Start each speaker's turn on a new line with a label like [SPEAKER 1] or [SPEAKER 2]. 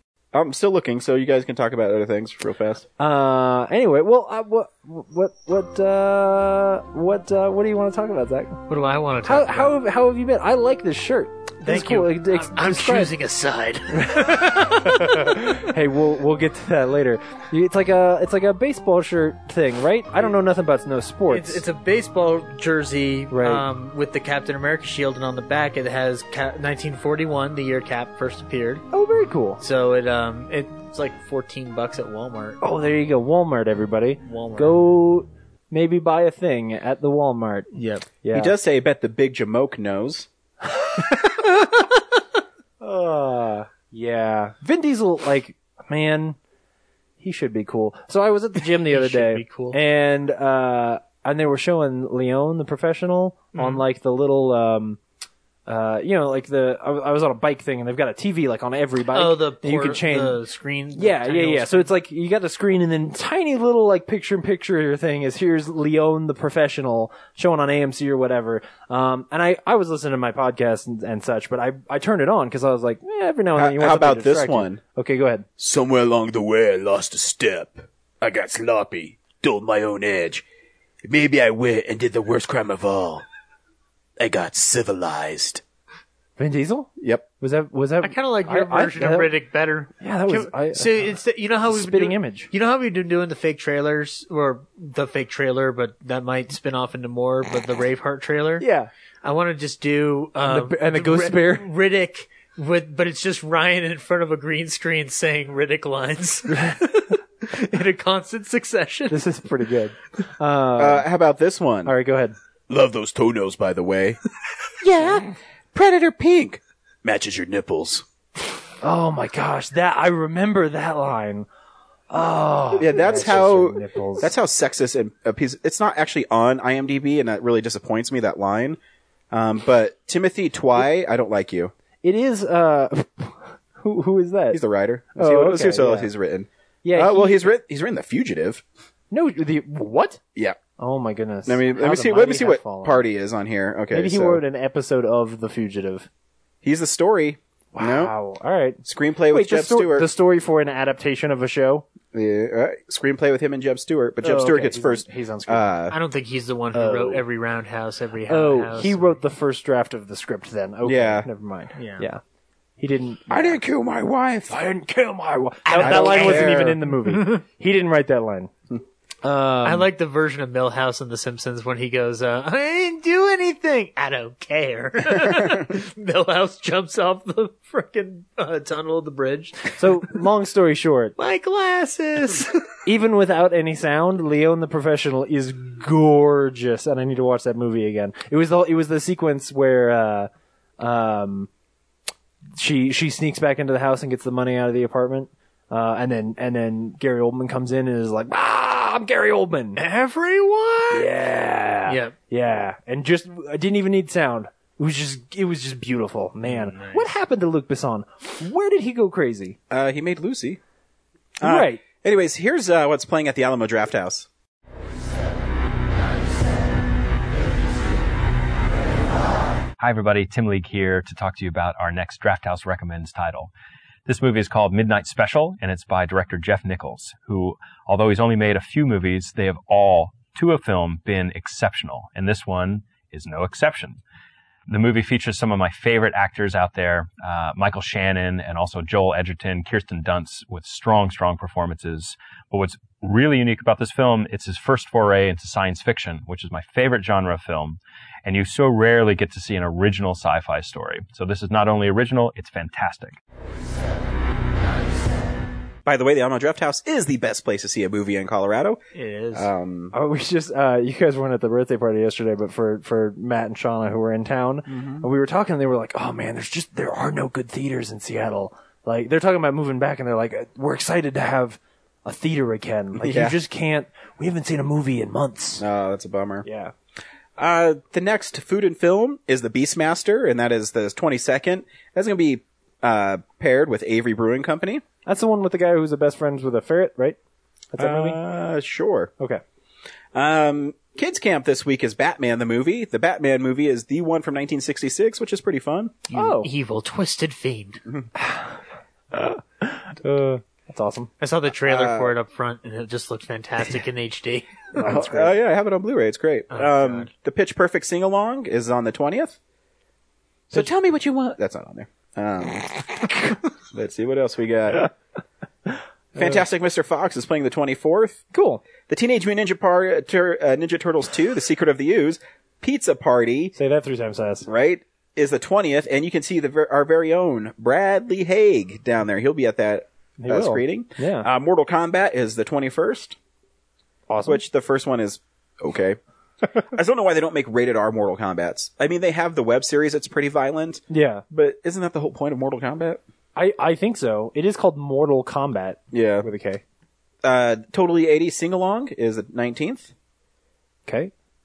[SPEAKER 1] I'm still looking, so you guys can talk about other things real fast.
[SPEAKER 2] Uh, anyway, well, uh, what, what, what, uh, what, uh, what do you want to talk about, Zach?
[SPEAKER 3] What do I want to
[SPEAKER 2] How,
[SPEAKER 3] talk about?
[SPEAKER 2] how, how have you been? I like this shirt. This
[SPEAKER 3] Thank
[SPEAKER 2] is cool.
[SPEAKER 3] you.
[SPEAKER 2] Like, ex-
[SPEAKER 3] I'm, I'm
[SPEAKER 2] describe-
[SPEAKER 3] choosing a side.
[SPEAKER 2] Hey, we'll we'll get to that later. You- It's like a it's like a baseball shirt thing, right? I don't know nothing about no sports.
[SPEAKER 3] It's, it's a baseball jersey
[SPEAKER 2] Right.
[SPEAKER 3] um, with the Captain America shield, and on the back it has ca- 1941, the year Cap first appeared.
[SPEAKER 2] oh, very cool.
[SPEAKER 3] So it um it's like 14 bucks at Walmart.
[SPEAKER 2] Oh, there you go, Walmart, everybody.
[SPEAKER 3] Walmart.
[SPEAKER 2] Go, maybe buy a thing at the Walmart.
[SPEAKER 3] Yep.
[SPEAKER 2] Yeah,
[SPEAKER 1] He does say, bet the big Jamoke knows.
[SPEAKER 2] Uh, yeah. Vin Diesel, like, man, he should be cool. So I was at the gym the other
[SPEAKER 3] should
[SPEAKER 2] day,
[SPEAKER 3] be cool.
[SPEAKER 2] and
[SPEAKER 3] Mm-hmm.
[SPEAKER 2] uh, and they were showing Leon the professional on like the little um, uh, you know, like the I, was- I was on a bike thing, and they've got a TV like on every bike.
[SPEAKER 3] oh, the
[SPEAKER 2] and you
[SPEAKER 3] port-
[SPEAKER 2] can change.
[SPEAKER 3] the screen. the
[SPEAKER 2] yeah,
[SPEAKER 3] tiny
[SPEAKER 2] yeah,
[SPEAKER 3] little
[SPEAKER 2] yeah. So it's like you got the screen, and then tiny little like picture in picture thing is here's Leon the professional showing on AMC or whatever. Um, and I, I was listening to my podcast and, and such, but I, I turned it on because I was like, eh, every now and then you
[SPEAKER 1] How-
[SPEAKER 2] want
[SPEAKER 1] how
[SPEAKER 2] something to
[SPEAKER 1] about this
[SPEAKER 2] distract you.
[SPEAKER 1] one?
[SPEAKER 2] Okay, go ahead.
[SPEAKER 1] Somewhere along the way, I lost a step. I got sloppy, dulled my own edge. Maybe I went and did the worst crime of all. I got civilized.
[SPEAKER 2] Vin Diesel
[SPEAKER 1] Yep.
[SPEAKER 2] was that was that?
[SPEAKER 3] I kind of like your
[SPEAKER 2] I-
[SPEAKER 3] version of
[SPEAKER 2] that-
[SPEAKER 3] Riddick better.
[SPEAKER 2] Yeah, that was-
[SPEAKER 3] Can-
[SPEAKER 2] I- uh,
[SPEAKER 3] so it's the- you know how we've been
[SPEAKER 2] spitting
[SPEAKER 3] doing-
[SPEAKER 2] image.
[SPEAKER 3] You know how we've been doing the fake trailers or the fake trailer, but that might spin off into more. But the Braveheart trailer.
[SPEAKER 2] Yeah,
[SPEAKER 3] I want to just do um,
[SPEAKER 2] the- and the ghost
[SPEAKER 3] Rid-
[SPEAKER 2] bear.
[SPEAKER 3] Riddick. With, but it's just Ryan in front of a green screen saying Riddick lines in a constant succession.
[SPEAKER 2] this is pretty good. Uh,
[SPEAKER 1] Uh, how about this one?
[SPEAKER 2] all right, go ahead.
[SPEAKER 1] Love those toenails, by the way.
[SPEAKER 2] Yeah.
[SPEAKER 1] Predator pink matches your nipples.
[SPEAKER 2] Oh my gosh, that I remember that line. Oh,
[SPEAKER 1] Yeah, that's
[SPEAKER 2] matches
[SPEAKER 1] how.
[SPEAKER 2] your nipples.
[SPEAKER 1] That's how sexist and a piece. It's not actually on IMDb, and that really disappoints me. That line. Um, but Timothy Twy, I don't like you.
[SPEAKER 2] it is. Uh, who who is that?
[SPEAKER 1] He's the writer. Let's see
[SPEAKER 2] Oh,
[SPEAKER 1] what- let's see
[SPEAKER 2] okay,
[SPEAKER 1] what else
[SPEAKER 2] yeah.
[SPEAKER 1] he's written.
[SPEAKER 2] yeah.
[SPEAKER 1] Uh, well,
[SPEAKER 2] he-
[SPEAKER 1] he's written. He's written The Fugitive.
[SPEAKER 2] no. The what?
[SPEAKER 1] Yeah.
[SPEAKER 2] Oh my goodness.
[SPEAKER 1] Let me let
[SPEAKER 2] How
[SPEAKER 1] me
[SPEAKER 2] the
[SPEAKER 1] see. Let me
[SPEAKER 2] mighty
[SPEAKER 1] see
[SPEAKER 2] have
[SPEAKER 1] what
[SPEAKER 2] fallen.
[SPEAKER 1] party is on here. Okay.
[SPEAKER 2] Maybe he
[SPEAKER 1] so-
[SPEAKER 2] wrote an episode of The Fugitive.
[SPEAKER 1] He's the story. Wow.
[SPEAKER 2] Wow. All right.
[SPEAKER 1] Screenplay with
[SPEAKER 2] Wait, the,
[SPEAKER 1] Jeb
[SPEAKER 2] sto-
[SPEAKER 1] Stewart.
[SPEAKER 2] the story for an adaptation of a show.
[SPEAKER 1] Yeah, uh, screenplay with him and Jeb Stewart, but Jeb
[SPEAKER 2] Oh,
[SPEAKER 1] Stewart
[SPEAKER 2] okay,
[SPEAKER 1] gets
[SPEAKER 2] he's-
[SPEAKER 1] first.
[SPEAKER 2] he's on screen.
[SPEAKER 1] Uh,
[SPEAKER 3] I don't think he's the one who
[SPEAKER 2] Oh.
[SPEAKER 3] wrote every roundhouse, every
[SPEAKER 2] oh,
[SPEAKER 3] house.
[SPEAKER 2] he wrote the first draft of the script. Then. Okay.
[SPEAKER 1] Yeah.
[SPEAKER 2] Never mind.
[SPEAKER 3] Yeah.
[SPEAKER 2] Yeah. He didn't.
[SPEAKER 1] I didn't kill my wife.
[SPEAKER 2] I didn't kill my wife.
[SPEAKER 1] don't
[SPEAKER 2] That, that line wasn't
[SPEAKER 1] care.
[SPEAKER 2] even in the movie. he didn't write that line.
[SPEAKER 3] I
[SPEAKER 1] Um,
[SPEAKER 3] like the version of Millhouse in The Simpsons when he goes, uh, "I didn't do anything. I don't care." Millhouse jumps off the frickin' uh, tunnel of the bridge.
[SPEAKER 2] So, long story short,
[SPEAKER 3] My glasses.
[SPEAKER 2] even without any sound, Leon the Professional is gorgeous, and I need to watch that movie again. It was the it was the sequence where uh, um, she she sneaks back into the house and gets the money out of the apartment, uh, and then and then Gary Oldman comes in and is like, "Ah, I'm Gary Oldman."
[SPEAKER 3] Everyone.
[SPEAKER 2] Yeah,
[SPEAKER 3] Yeah.
[SPEAKER 2] yeah, and just I didn't even need sound. It was just it was just beautiful, man. What happened to Luc Besson? Where did he go crazy?
[SPEAKER 1] Uh, he made Lucy.
[SPEAKER 2] right.
[SPEAKER 1] Anyways, here's uh, what's playing at the Alamo Draft House.
[SPEAKER 4] Hi, everybody. Tim League here to talk to you about our next Draft House Recommends title. This movie is called Midnight Special, and it's by director Jeff Nichols, who, although he's only made a few movies, they have all, to a film, been exceptional. And this one is no exception. The movie features some of my favorite actors out there, uh, Michael Shannon and also Joel Edgerton, Kirsten Dunst with strong, strong performances. But what's really unique about this film, it's his first foray into science fiction, which is my favorite genre of film. And you so rarely get to see an original sci-fi story. So this is not only original, it's fantastic.
[SPEAKER 1] By the way, the Alamo Draft House is the best place to see a movie in Colorado.
[SPEAKER 3] It is.
[SPEAKER 1] Um,
[SPEAKER 2] Oh, we just uh, you guys weren't at the birthday party yesterday, but for for Matt and Shauna who were in town, and we were talking, and they were like, "Oh man, there's just there are no good theaters in Seattle." Like they're talking about moving back, and they're like, uh, "We're excited to have a theater again." Like
[SPEAKER 1] Yeah.
[SPEAKER 2] you just can't. We haven't seen a movie in months.
[SPEAKER 1] oh, that's a bummer.
[SPEAKER 2] Yeah.
[SPEAKER 1] Uh, the next food and film is The Beastmaster, and that is the 22nd. That's going to be uh, paired with Avery Brewing Company.
[SPEAKER 2] That's the one with the guy who's the best friends with a ferret, right? That's that movie.
[SPEAKER 1] Uh, sure.
[SPEAKER 2] Okay.
[SPEAKER 1] Um, Kids Camp this week is Batman the movie. The Batman movie is the one from 1966, which is pretty fun.
[SPEAKER 3] you
[SPEAKER 2] oh.
[SPEAKER 3] evil twisted fiend.
[SPEAKER 2] Uh, that's awesome.
[SPEAKER 3] I saw the trailer
[SPEAKER 1] Uh,
[SPEAKER 3] for it up front, and it just looked fantastic in HD.
[SPEAKER 1] Oh, oh, yeah, I have it on Blu-ray. It's great. um,
[SPEAKER 3] God.
[SPEAKER 1] the Pitch Perfect sing along is on the twentieth. So tell me what you want. That's not on there. Um, let's see what else we got. Fantastic Mr. Fox is playing the twenty fourth.
[SPEAKER 2] Cool.
[SPEAKER 1] The Teenage Mutant Ninja, Par- Tur- uh, Ninja Turtles two: The Secret of the Ooze, Pizza Party,
[SPEAKER 2] Say that three times fast.
[SPEAKER 1] right? Is the twentieth, and you can see the ver- our very own Bradley Haig down there. He'll be at that
[SPEAKER 2] He
[SPEAKER 1] uh,
[SPEAKER 2] will.
[SPEAKER 1] screening.
[SPEAKER 2] Yeah.
[SPEAKER 1] Uh, Mortal Kombat is the twenty first.
[SPEAKER 2] Awesome.
[SPEAKER 1] Which the first one is okay. I just don't know why they don't make rated R Mortal Kombat's. I mean, they have the web series; it's pretty violent,
[SPEAKER 2] yeah,
[SPEAKER 1] but isn't that the whole point of Mortal Kombat?
[SPEAKER 2] I I think so. It is called Mortal Kombat
[SPEAKER 1] Yeah.
[SPEAKER 2] with a K.
[SPEAKER 1] Uh, totally eighty sing along is the nineteenth.
[SPEAKER 2] Okay.